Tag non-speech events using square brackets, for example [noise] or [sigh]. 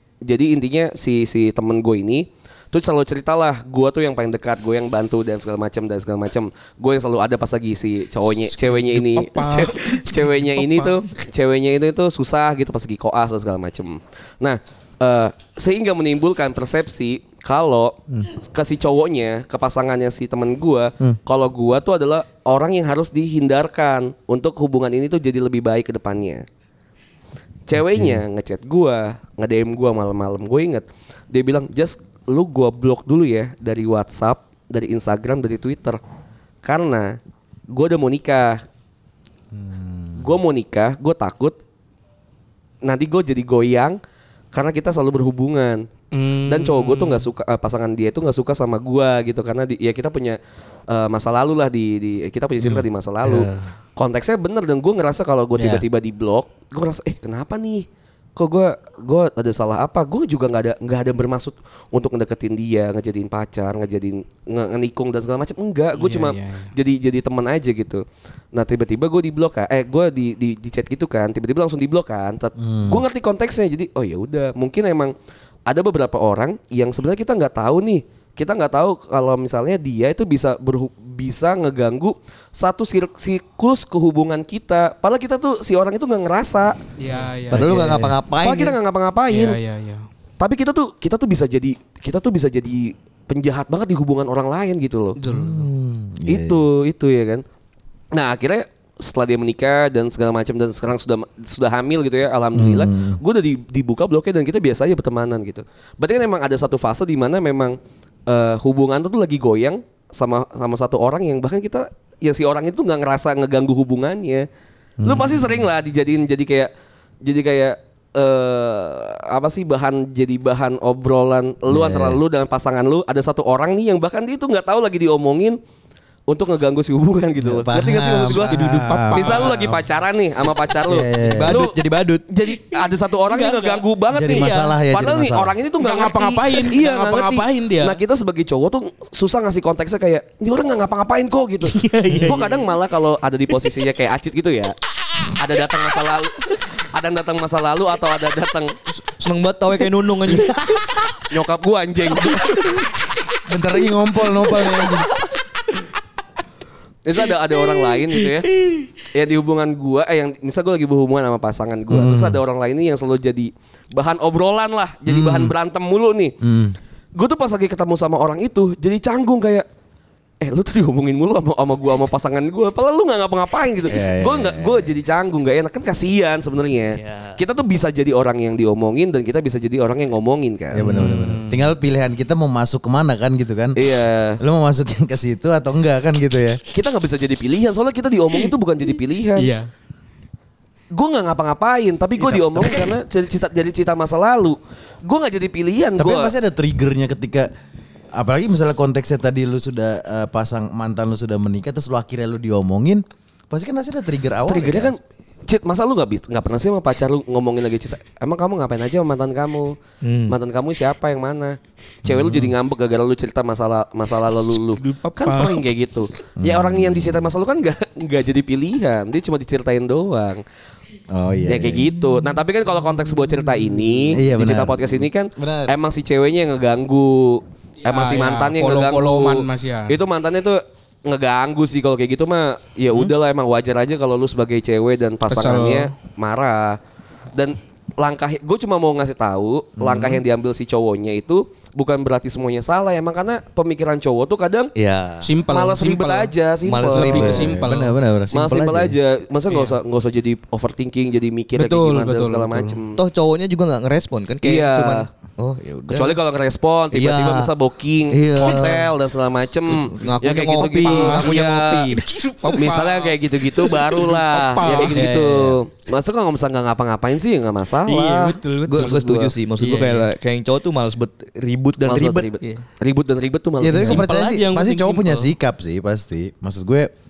jadi intinya si si temen gue ini tuh selalu ceritalah gue tuh yang paling dekat gue yang bantu dan segala macam dan segala macam gue yang selalu ada pas lagi si cowoknya ceweknya ini ce- ceweknya ini tuh ceweknya ini tuh susah gitu pas lagi koas dan segala macam nah eh, sehingga menimbulkan persepsi kalau ke si cowoknya ke pasangannya si temen gue kalau gue tuh adalah orang yang harus dihindarkan untuk hubungan ini tuh jadi lebih baik ke depannya ceweknya ngechat gua, nge-DM gua malam-malam. Gue inget dia bilang, "Just lu gua blok dulu ya dari WhatsApp, dari Instagram, dari Twitter." Karena gua udah mau nikah. Gua mau nikah, gue takut nanti gue jadi goyang karena kita selalu berhubungan. Dan cowok gue tuh nggak suka eh, pasangan dia tuh nggak suka sama gua gitu karena di, ya kita punya eh, masa lalu lah di, di kita punya cerita di masa lalu konteksnya bener dan gue ngerasa kalau gue Iya. tiba-tiba di blok gue ngerasa eh kenapa nih kok gue gue ada salah apa gue juga nggak ada nggak ada bermaksud untuk ngedeketin dia ngejadiin pacar ngejadiin nge ngenikung dan segala macam enggak gue Iya, cuma iya, iya. jadi jadi teman aja gitu nah tiba-tiba gue di blok kan eh gue di, di di chat gitu kan tiba-tiba langsung di blok kan Hmm. gue ngerti konteksnya jadi oh ya udah mungkin emang ada beberapa orang yang sebenarnya kita nggak tahu nih kita nggak tahu kalau misalnya dia itu bisa berhu- bisa ngeganggu satu sir- siklus kehubungan kita padahal kita tuh si orang itu nggak ngerasa Iya, iya. Padahal lu gak ngapa-ngapain. Ya, padahal kita gitu. nggak ngapa-ngapain Iya, iya, iya. tapi kita tuh kita tuh bisa jadi kita tuh bisa jadi penjahat banget di hubungan orang lain gitu loh Betul. itu itu ya kan nah akhirnya setelah dia menikah dan segala macam dan sekarang sudah sudah hamil gitu ya alhamdulillah gue udah di- dibuka bloknya dan kita biasa aja pertemanan gitu berarti kan memang ada satu fase di mana memang eh, hubungan tuh lagi goyang sama sama satu orang yang bahkan kita ya si orang itu nggak ngerasa ngeganggu hubungannya lu pasti sering lah dijadiin jadi kayak jadi kayak eh apa sih bahan jadi bahan obrolan lu antara lu dengan pasangan lu ada satu orang nih yang bahkan dia itu nggak tahu lagi diomongin untuk ngeganggu si hubungan gitu loh. Ngerti gak sih maksud gua? Paham, Jadi duduk paham. Misal lu lagi pacaran nih sama pacar lu. Lu Badut, jadi badut. jadi ada satu orang yang ngeganggu banget Jadi nih. Iya. masalah ya, jadi Padahal nih masalah. orang ini tuh nggak Nggak ngapa-ngapain, ngerti. Iya, nggak nggak ngerti. ngapa-ngapain dia. Nah kita sebagai cowok tuh susah ngasih konteksnya kayak ini orang nggak ngapa-ngapain kok [laughs] gitu. Iya, Gue kadang malah kalau ada di posisinya kayak acit gitu ya, ada datang masa lalu, ada yang datang masa lalu atau ada datang Seneng banget tau kayak nunung [laughs] aja. nyokap gue anjing. Bentar lagi ngompol nompol nih [laughs] anjing. Terus ada ada orang lain gitu ya. Ya di hubungan gua eh yang misal gua lagi berhubungan sama pasangan gua, terus Hmm. ada orang lain nih yang selalu jadi bahan obrolan lah, jadi Hmm. bahan berantem mulu nih. Gue tuh pas lagi ketemu sama orang itu jadi canggung kayak eh lu tuh dihubungin mulu sama sama gua sama pasangan gua, padahal lu nggak ngapa-ngapain gitu. Iya, iya, Gua nggak gua jadi canggung nggak enak kan kasihan sebenarnya. Kita tuh bisa jadi orang yang diomongin dan kita bisa jadi orang yang ngomongin kan. Ya benar benar. benar. Tinggal pilihan kita mau masuk kemana kan gitu kan. Iya. Lu mau masukin ke situ atau enggak kan gitu ya. Kita nggak bisa jadi pilihan soalnya kita diomongin tuh bukan jadi pilihan. Iya. gue nggak ngapa-ngapain tapi gue diomongin karena cerita jadi cerita masa lalu gue nggak jadi pilihan Tapi gue kan pasti ada triggernya ketika apalagi misalnya konteksnya tadi lu sudah eh, pasang mantan lu sudah menikah terus lu akhirnya lu diomongin pasti kan pasti ada trigger awal. triggernya ya. kan Cit, masa lu nggak bi- nggak pernah sih sama pacar lu ngomongin lagi cerita emang kamu ngapain aja sama mantan kamu mantan kamu siapa yang mana cewek lu jadi ngambek gara-gara lu cerita masalah masalah lalu lu kan sering kayak gitu ya orang yang diceritain masa lalu kan nggak nggak jadi pilihan dia cuma diceritain doang Oh iya. ya kayak gitu. Nah tapi kan kalau konteks buat cerita ini, Iya, di cerita benar. podcast ini kan Benar. emang si ceweknya yang ngeganggu, emang si ya, mantannya yang follow- ngeganggu. followan Mas ya. Itu mantannya tuh ngeganggu sih kalau kayak gitu mah ya Hmm? udahlah emang wajar aja kalau lu sebagai cewek dan pasangannya marah. Dan langkah gue cuma mau ngasih tahu Hmm. langkah yang diambil si cowoknya itu bukan berarti semuanya salah ya. emang karena pemikiran cowok tuh kadang Iya. Simpel. malas ribet simpel. aja sih Males Lebih ribet. ke simpel. Benar benar benar. gitu, Malah simpel aja. Masa nggak Iya. usah nggak usah jadi overthinking, jadi mikir kayak Betul, gimana dan betul, segala betul. macem. Toh cowoknya juga gak ngerespon kan kayak Hmm. Iya. cuman oh ya udah. Kecuali kalau ngerespon tiba-tiba Iya. bisa booking Iya. hotel dan segala macem. Ya, Ngakunya ngopi, Ngakunya ngakunya ngopi. Iya. [laughs] Misalnya kayak gitu-gitu barulah. Opas. ya kayak gitu. Masa kalau nggak bisa nggak ngapa-ngapain sih nggak masalah. Iya, betul, betul. Gue setuju gua. sih maksud gue Iya. kayak kayak yang cowok tuh males bet ribut dan Malas ribet. Iya. ribet. Ribut dan ribet tuh malas. Ya tapi ribet. gue percaya aja sih, yang pasti penting cowok punya simple. sikap sih pasti. Maksud gue,